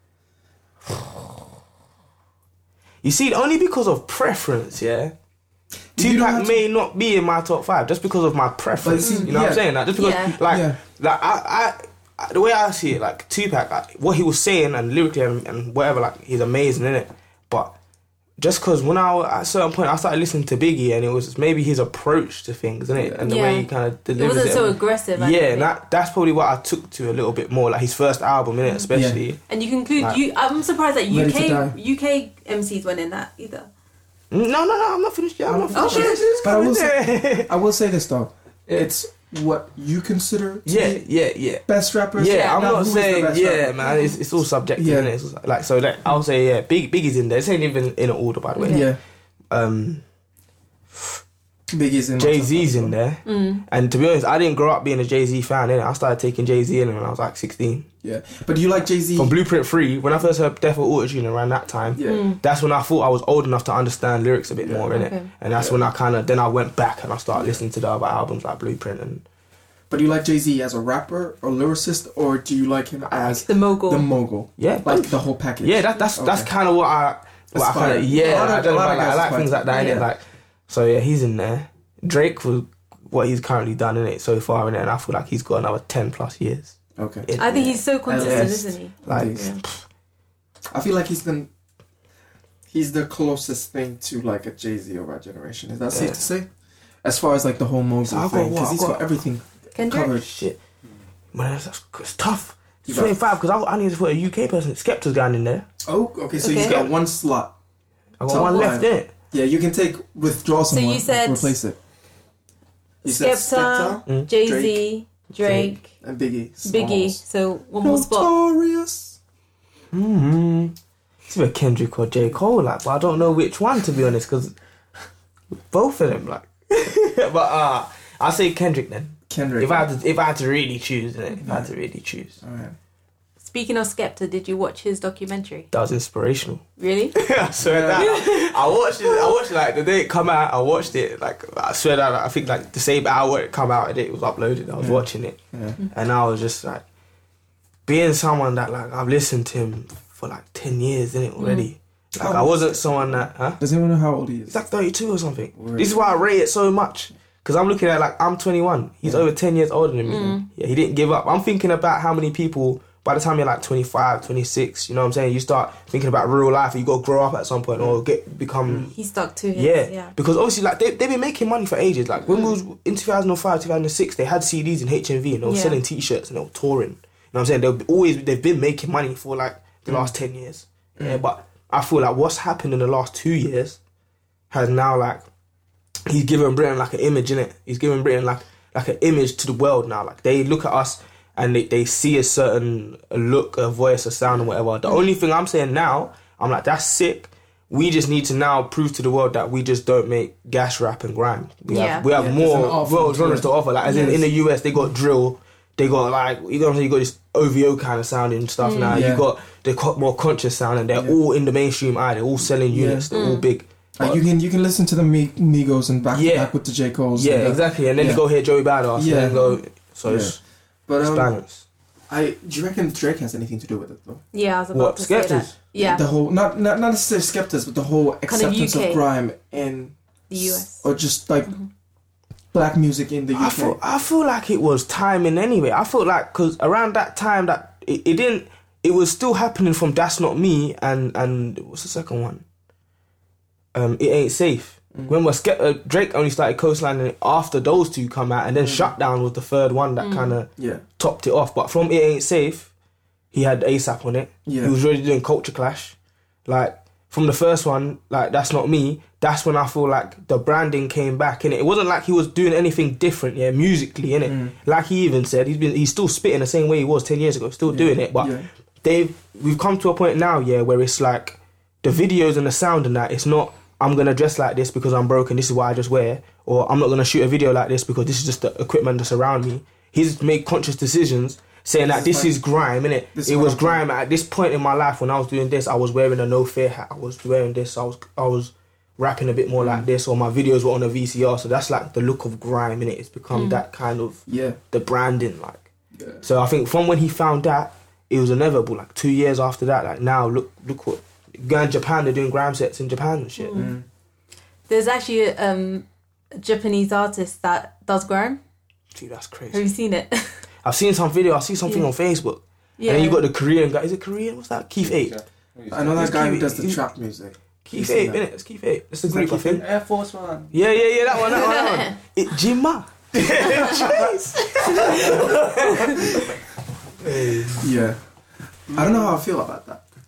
Yeah. You see, only because of preference, yeah. You don't have to- Tupac may not be in my top five just because of my preference. But you see- you know what yeah. I'm saying? Like, just because, Yeah. like, Yeah. like I, I, I, the way I see it, like Tupac, like, what he was saying and lyrically and, and whatever, like, he's amazing in it. But just because when I at a certain point I started listening to Biggie and it was just maybe his approach to things, isn't it? And the Yeah. way he kind of It delivers wasn't it. so aggressive. I don't yeah, think. and that, that's probably what I took to a little bit more, like his first album, Mm, innit, especially. And you conclude Like- you. I'm surprised that Ready to UK Die. UK MCs weren't in that either. Mm, No, no, no, I'm not finished yet. I'm not Oh, finished. yet. okay. It's But I coming will there. I will say this though. It's what you consider to yeah, be yeah, yeah. best rappers. Yeah, I'm Now, who not is the saying best yeah, rapper? man. It's, it's all subjective. Yeah. Yeah. It's all- like so, like I'll say yeah. Big Biggie's in there. This ain't even in an order, by the way. Yeah. Um, Biggie's in. Jay Z's in there, Mm. and to be honest, I didn't grow up being a Jay Z fan. Innit? I started taking Jay Z in when I was like 16. Yeah. But do you like Jay Z? From Blueprint Three, when I first heard Death of Autotune around that time, Yeah. Mm. that's when I thought I was old enough to understand lyrics a bit Yeah. more in Okay. and that's Yeah. when I kind of then I went back and I started listening to the other albums like Blueprint and But do you like Jay Z as a rapper or lyricist, or do you like him as The mogul. the mogul? yeah, Like the whole package. Yeah, that, that's that's Okay. kind of what I what I Aspire. kind of A yeah. lot of- I, a don't know, lot of like, I guys like aspire. things like that. Yeah. Innit? Like so, yeah, he's in there. Drake was what he's currently done in it so far, innit? and I feel like he's got another ten plus years. Okay. in I think there. he's so consistent, least. isn't he? like Yeah. I feel like he's been. He's the closest thing to like a Jay Z of our generation. Is that safe Yeah. to say? As far as like the whole mogul So I've got thing, what? because I've he's got- got everything Kendrick. covered. shit, man, that's, that's, it's tough. You got- Twenty five because I, I need to put a UK person. Skepta's going in there. Oh, okay. So he's Okay. got one slot. I got Top one five. left in it. Yeah, you can take withdraw So you someone. said- replace it. You said Skepta, Skepta Jay Z, Drake, and Biggie. Biggie. Smalls. So one more spot. Notorious. hmm It's either Kendrick or J Cole, like, but I don't know which one to be honest because both of them, like, but uh, I say Kendrick then. Kendrick. If I had to, if I had to really choose, innit? if I had to really choose, All right. Speaking of Skepta, did you watch his documentary? that was inspirational. Really? I swear that I watched it. I watched it, like the day it come out. I watched it like I swear that I think like the same hour it come out and it was uploaded. I was Yeah. watching it Yeah. and I was just like being someone that like I've listened to him for like ten years in it already. Like I wasn't someone that huh? Does anyone know how old he He's is? like 32 or something. Right. This is why I rate it so much. Because I'm looking at it like I'm 21. He's Yeah. over 10 years older than me. Mm. Yeah, he didn't give up. I'm thinking about how many people, by the time you're like 25, 26, you know what I'm saying? You start thinking about real life. You got to grow up at some point or get become. He stuck to his. Yeah. yeah. Mm. because obviously, like they they've been making money for ages. Like when we was in 2005, 2006, they had CDs in HMV and they were Yeah. selling T-shirts and they were touring. You know what I'm saying? They've always they've been making money for like the Mm. last 10 years. Mm. Yeah, but I feel like what's happened in the last two years has now like he's given Britain like an image in it. He's given Britain like like an image to the world now. Like they look at us and they, they see a certain look, a voice, a sound, or whatever. The only thing I'm saying now, I'm like that's sick. We just need to now prove to the world that we just don't make gas rap and grime. We Yeah. have we have Yeah, there's an more art form world to genres it. to offer. Like as in Yes. in the US they got drill, they got like you know what I'm saying, you got this OVO kind of sounding stuff now. Yeah. You got the co- more conscious sound and they're Yeah. all in the mainstream eye, they're all selling Yeah. units, they're all big. Like you can you can listen to the Mi- Migos and back Yeah. back with the J Cole's. Yeah, and the- exactly. And then yeah. you go hear Joey Badass. Yeah. And then go. So it's, But it's um, balance. I do you reckon Drake has anything to do with it though? Yeah, I was about What, to say Skeptics? that. Yeah, The whole not not, not necessarily skeptics, but the whole acceptance UK. of grime in the Mm-hmm. US. or just like black music in the UK. I feel I feel like it was timing anyway. I felt like because around that time that it, it didn't, it was still happening from That's Not Me and and what's the second one? Um, it ain't safe. Mm. When was Ske- uh, Drake only started coastlining after those two come out, and then Mm. Shutdown was the third one that kind of yeah, topped it off. But from It Ain't Safe, he had ASAP on it. Yeah. He was already doing Culture Clash. Like, from the first one, like, that's not me. That's when I feel like the branding came back in it. It wasn't like he was doing anything different, yeah, musically in it. Mm. Like he even said, he's been he's still spitting the same way he was ten years ago, still doing it. But Yeah. they've we've come to a point now, yeah, where it's like the videos and the sound and that. It's not I'm gonna dress like this because I'm broken. This is what I just wear, or I'm not gonna shoot a video like this because this is just the equipment that's around me. He's made conscious decisions saying that This is this my- is grime, innit? this is it what was I'm grime at this point in my life when I was doing this. I was wearing a no fear hat. I was wearing this. I was I was rapping a bit more Mm. like this, or my videos were on a VCR. So that's like the look of grime, innit? It's Mm. become that kind of yeah, the branding, like. yeah. So I think from when he found that, it was inevitable. Like two years after that, like now look look what go in Japan they're doing grime sets in Japan and shit. Mm. There's actually um, a Japanese artist that does grime. Dude, that's Have crazy. you seen it? I've seen some video. I see something Yeah. on Facebook. yeah. And then you got the Korean guy. Is it Korean? What's that? Keith Ape. I know that He's guy who cute. does the He's- trap music. Keith He's- Ape, innit? It's Keith Ape. It's the group, I think. Air Force One. Yeah, yeah, yeah. That one. That one. That one. It Jima. Yeah, I don't know how I feel about that.